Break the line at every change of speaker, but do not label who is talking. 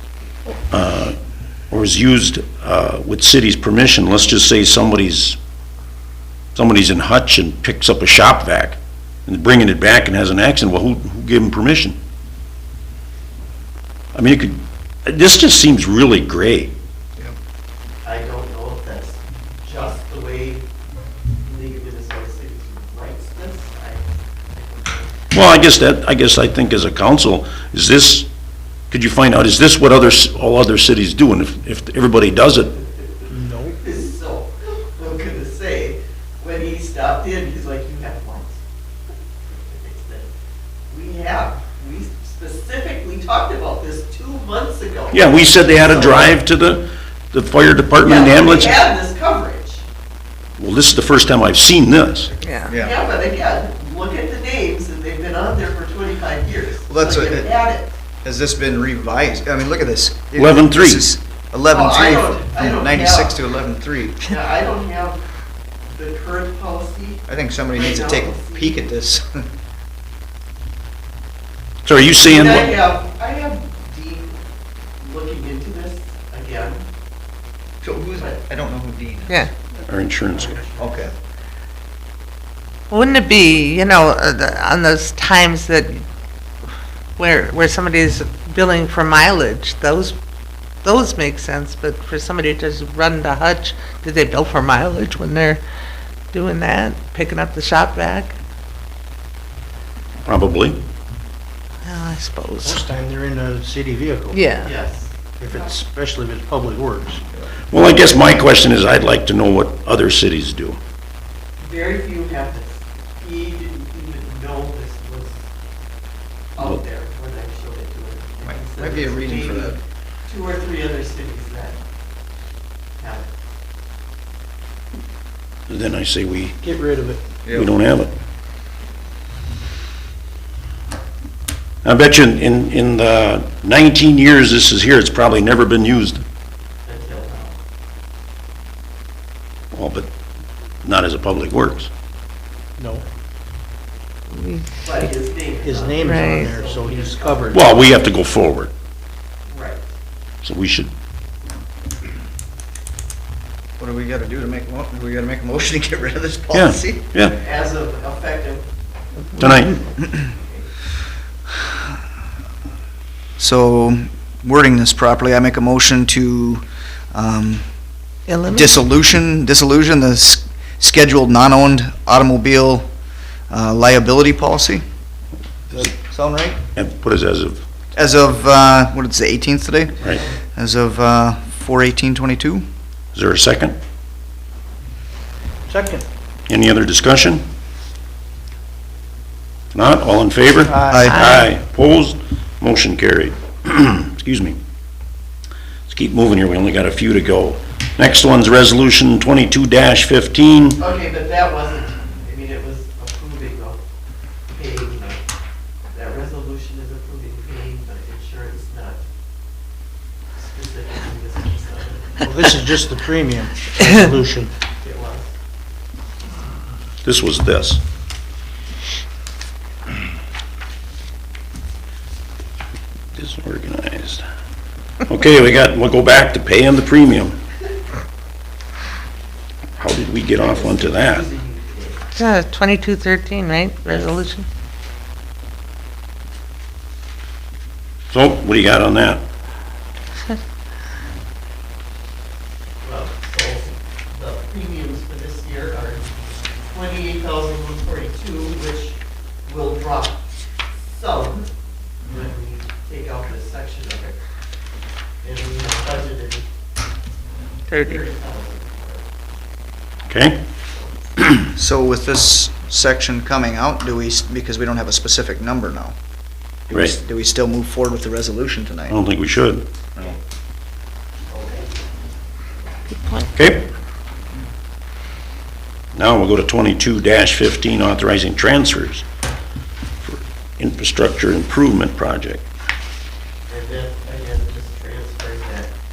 uh, or is used uh, with city's permission. Let's just say somebody's, somebody's in Hutch and picks up a shop vac and bringing it back and has an accident. Well, who, who gave him permission? I mean, it could, this just seems really gray.
I don't know if that's just the way League of Minnesota Cities writes this. I-
Well, I guess that, I guess I think as a council, is this, could you find out, is this what others, all other cities do? And if, if everybody does it,
It's so, I'm gonna say, when he stopped in, he's like, you have lights. I said, We have, we specifically talked about this two months ago.
yeah, we said they had to drive to the, the fire department and the
Yeah,
ambulance.
We have this coverage.
Well, this is the first time I've seen this.
Yeah,
Yeah.
Yeah, but again, look at the names, and they've been on there for twenty-five years.
Well, that's
So
what
you've
it-
had it.
Has this been revised? I mean, look at this.
11-3.
Eleven
Oh, I
three,
don't- I don't
from ninety-six
have-
to eleven three.
Now, I don't have the current policy.
I think somebody needs to take a peek at this.
So are you saying,
And I
what-
have, I have Dean looking into this again.
So who's I don't know who Dean is.
yeah.
our insurance guy?
Okay.
Wouldn't it be, you know, uh, the- on those times that, where, where somebody's billing for mileage, those, those make sense, but for somebody to just run to Hutch, did they bill for mileage when they're doing that, picking up the shop vac?
Probably.
Well, I suppose.
Most time they're in a city vehicle.
Yeah,
Yes.
If it's, especially if it's public works.
Well, I guess my question is, I'd like to know what other cities do.
Very few have this. He didn't even know this was out there when I showed it to him.
Might-
He said
might be a
it's
reading for
maybe
that.
Two or three other cities that have it.
Then I say we,
Get rid of it.
we don't have it. I bet you in- in, in the nineteen years this is here, it's probably never been used.
until now.
Well, but not as a public works.
No,
But his name is
his
on
name's
Right.
on there, so he's covered.
Well, we have to go forward,
there. Right.
so we should,
What do we gotta do to make, mo- do we gotta make a motion to get rid of this
yeah,
policy?
yeah,
As of effective
tonight.
So wording this properly, I make a motion to, um,
eliminate,
dissolution, dissolution, the s- scheduled non-owned automobile uh, liability policy? Does that sound right?
And put us as of,
As of, uh, what is the eighteenth today?
right,
As of, uh, four eighteen twenty-two?
is there a second?
Second,
Any other discussion? Not, all in favor?
Aye.
Aye, opposed, motion carried. Excuse me. Let's keep moving here, we only got a few to go. Next one's resolution twenty-two fifteen.
Okay, but that wasn't, I mean, it was approving of paying, uh, that resolution is approving paying, but insurance not specifically this is, uh,
well, this is just the premium resolution.
it was.
This was this. Disorganized. Okay, we got, we'll go back to paying the premium. How did we get off onto that?
twenty-two thirteen, right, resolution?
So, what do you got on that?
Well, so the premiums for this year are twenty-eight thousand one forty-two, which will drop some when we take out this section of it. And we have budgeted
Thirty.
thirty thousand.
Okay?
So with this section coming out, do we, s- because we don't have a specific number now? do we s-
Right.
Do we still move forward with the resolution
I
tonight?
don't think we should.
Okay.
Okay? Now we'll go to twenty-two fifteen, authorizing transfers for infrastructure improvement project.
And then, again, just transfer that